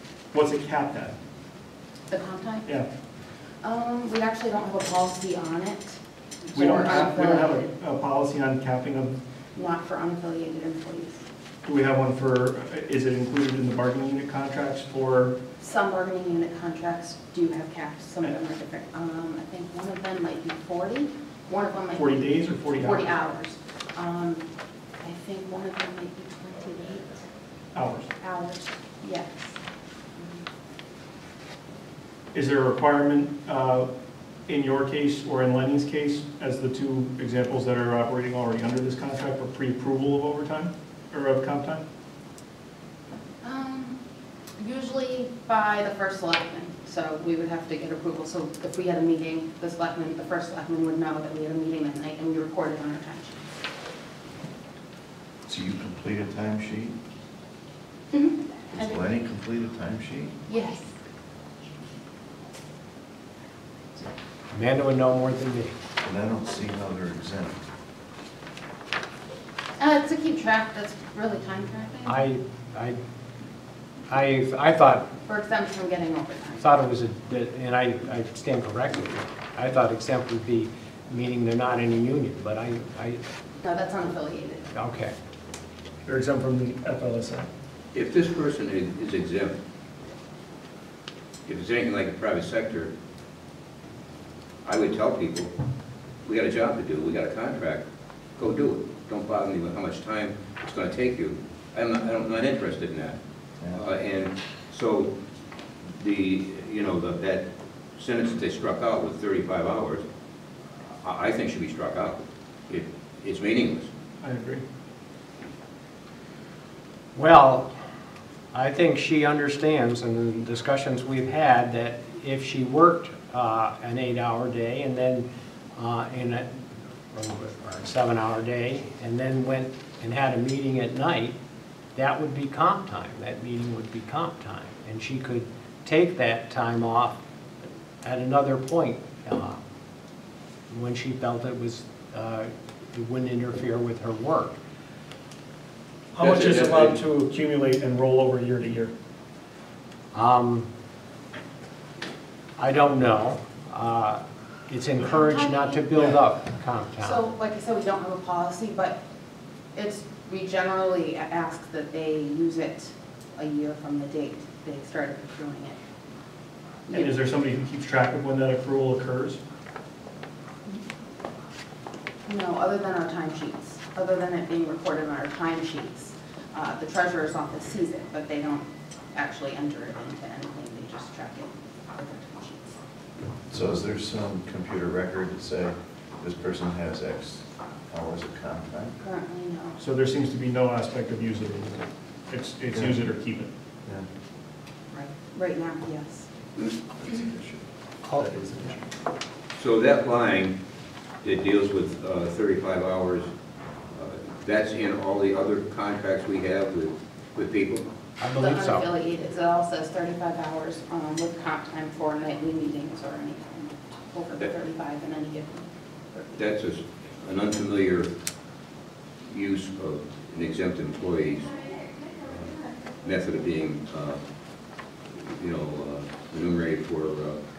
What's it capped at? The comp time? Yeah, Um, we actually don't have a policy on it. we don't for have, we don't have unaffiliated- a, a policy on capping of, Not for unaffiliated employees. do we have one for, is it included in the bargaining unit contracts for, Some bargaining unit contracts do have caps, some of them are different. Um, I think one of them might be 40, one of them might be. 40 days or 40 40 hours? hours. Um, I think one of them might be 28 hours? hours, yes. Is there a requirement, uh, in your case or in Lenny's case, as the two examples that are operating already under this contract, for pre-approval of overtime or of comp time? Um, Usually by the first selectman, so we would have to get approval. So if we had a meeting, the selectman, the first selectman would know that we had a meeting that night and we recorded on our time. So you complete a timesheet? I Does do. Lenny complete a timesheet? Yes. Amanda would know more than me. And I don't see how they're exempt. Uh, To keep track, that's really time tracking, I, I, I, I thought, for exempt from getting overtime. thought it was, a and I, I stand corrected, I thought exempt would be, meaning they're not in a union, but I, I, No, that's unaffiliated. okay. They're exempt from the FLSA. If this person i- is exempt, if it's anything like the private sector, I would tell people, we got a job to do, we got a contract, go do it. Don't bother me with how much time it's gonna take you. I'm not, I'm not interested in that. Uh, And so the, you know, the- that sentence that they struck out with 35 hours, I I think should be struck out. It- It's meaningless. I agree. Well, I think she understands in the discussions we've had that if she worked uh, an eight-hour day and then, uh, in a, or a seven-hour day, and then went and had a meeting at night, that would be comp time. That meeting would be comp time. And she could take that time off at another point uh, when she felt it was, uh, it wouldn't interfere with her work. How much is That's it, that's allowed it. to accumulate and roll over year to year? Um, I don't know. Uh, It's encouraged not to build up comp time. So, like I said, we don't have a policy, but it's, we generally ask that they use it a year from the date they started accruing it. And is there somebody who keeps track of when that accrual occurs? No, other than our timesheets, other than it being recorded on our timesheets. Uh, The treasurer's office sees it, but they don't actually enter it into anything, they just track it with their timesheets. So is there some computer record that say this person has X hours of comp time? Currently, no. So there seems to be no aspect of use it or lose it. It's, it's use it or keep it. Yeah. Right. Right now, yes. That's an issue. Oh. That is an issue. So that line that deals with uh, 35 hours, uh, that's in all the other contracts we have with, with people? I believe The so. unaffiliated, it all says 35 hours um, with comp time for nightly meetings or any time over the 35 in any given. That's just an unfamiliar use of an exempt employee's uh, method of being, uh, you know, uh, remunerated for, uh,